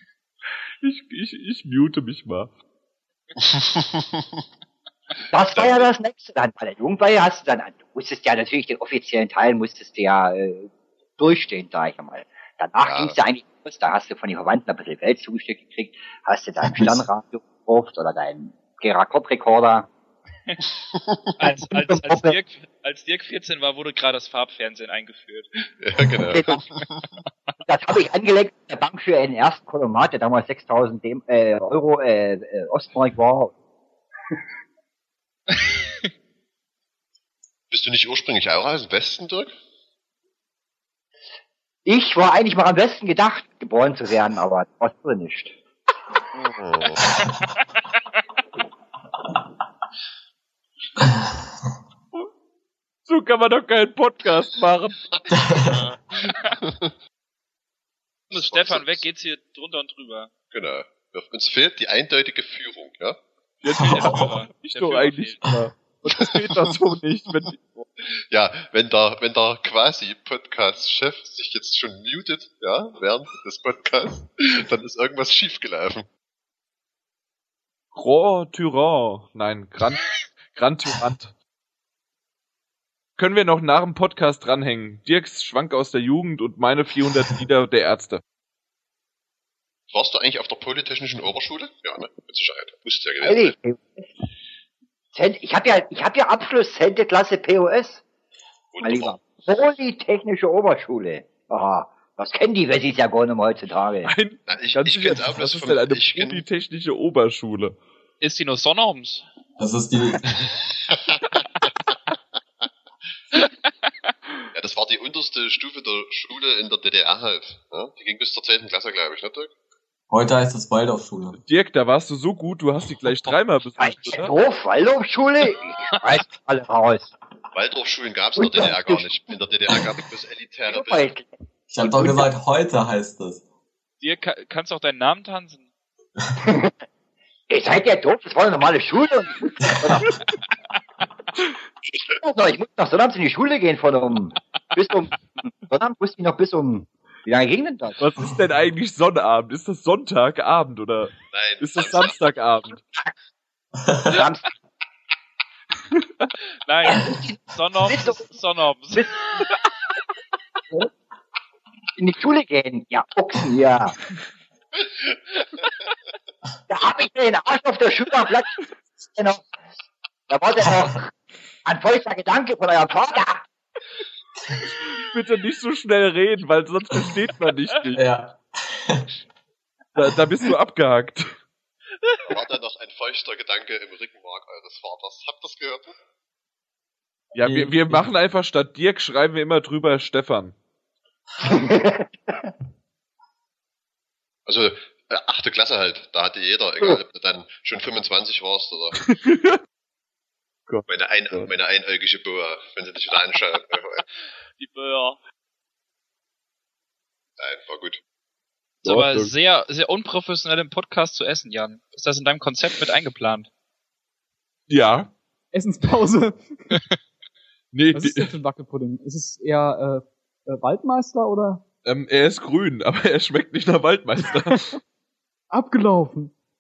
Ich, ich, ich mute mich mal. Das war ja das nächste dann. Bei der Jugendweihe hast du dann, du musstest ja natürlich den offiziellen Teil musstest du ja äh, durchstehen, sag ich mal. Danach Ja. ging's ja eigentlich los, da hast du von den Verwandten ein bisschen Geld zugesteckt gekriegt, hast du dein Sternradio gekauft oder deinen Gerakop-Rekorder. Als, als, als, Dirk, als Dirk 14 war, wurde gerade das Farbfernsehen eingeführt. ja, genau. Das habe ich angelegt in der Bank für den ersten Kolomat, der damals 6000 Dem äh, Euro äh, äh, Ostmark war. Bist du nicht ursprünglich auch aus dem Westen, Dirk? Ich war eigentlich mal am besten gedacht, geboren zu werden, aber das war nicht. Oh. So kann man doch keinen Podcast machen. Ist Stefan weg, geht's hier drunter und drüber. Genau. Uns fehlt die eindeutige Führung, ja? Jetzt Der Führer. ich Der doch Führer eigentlich fehlt. mal. Und das geht doch so nicht. Wenn, Ja, wenn der, wenn der quasi Podcast-Chef sich jetzt schon mutet, ja, während des Podcasts, dann ist irgendwas schiefgelaufen. Grand Tyrann. Nein, Grand, Grand Tyrant. Können wir noch nach dem Podcast dranhängen? Dirks Schwank aus der Jugend und meine 400 Lieder der Ärzte. Warst du eigentlich auf der Polytechnischen Oberschule? Ja, ne? Mit Sicherheit. Musst ja gewesen sein. Ehrlich. Zent- Ich habe ja, ich habe ja Abschluss Zente Klasse POS. Mein Wunderbar. Lieber. Polytechnische Oberschule. Aha. Was kennen die Wessis ja gar nicht mehr heutzutage? Nein, ich, ganz ich sicher, glaub, was das ist vom- denn eine ich kenn- polytechnische Oberschule? Ist die nur Sonnorms? Das ist die. Ja, das war die unterste Stufe der Schule in der DDR halt. Ja? Die ging bis zur 10. Klasse, glaube ich, ne, Dirk? Heute heißt es Waldorfschule. Dirk, da warst du so gut, du hast die gleich dreimal besucht, oder? Doof, Waldorfschule? Ich weiß alle raus. Waldorfschulen gab es in der DDR gar nicht. In der DDR gab es bloß elitäre Bildung. Ich habe doch gesagt, heute heißt es. Dir ka kannst auch deinen Namen tanzen. Ihr seid ja doof, das war eine normale Schule. Und ich, muss noch, ich muss noch sonnabends in die Schule gehen von um. Bis um. Sonnabend musste ich noch bis um. Wie lange ging denn das? Was ist denn eigentlich Sonnabend? Ist das Sonntagabend oder Nein, also, ist das Samstagabend? Samstag. Nein, Sonnorms ist Sonnorms. In die Schule gehen? Ja, Ochsen, ja. Da hab ich mir den Arsch auf der Schule am Platz. Genau. Da war der noch ein feuchter Gedanke von eurem Vater. Bitte nicht so schnell reden, weil sonst versteht man dich nicht. Ja. Da, da bist du abgehackt. Da war dann noch ein feuchter Gedanke im Rückenmark eures Vaters. Habt ihr das gehört? Ja, wir, wir machen einfach statt Dirk schreiben wir immer drüber Stefan. Also, äh, achte Klasse halt. Da hatte jeder, egal ob du dann schon 25 warst oder. meine, ein, meine einäugige Boa, wenn sie dich wieder anschauen. Die Böhr. Nein, war gut. Ist aber sehr, sehr unprofessionell im Podcast zu essen, Jan. Ist das in deinem Konzept mit eingeplant? Ja. Essenspause. Nee, Was ist denn für ein Wackelpudding? Ist es eher äh, äh, Waldmeister oder ähm, er ist grün, aber er schmeckt nicht nach Waldmeister. abgelaufen?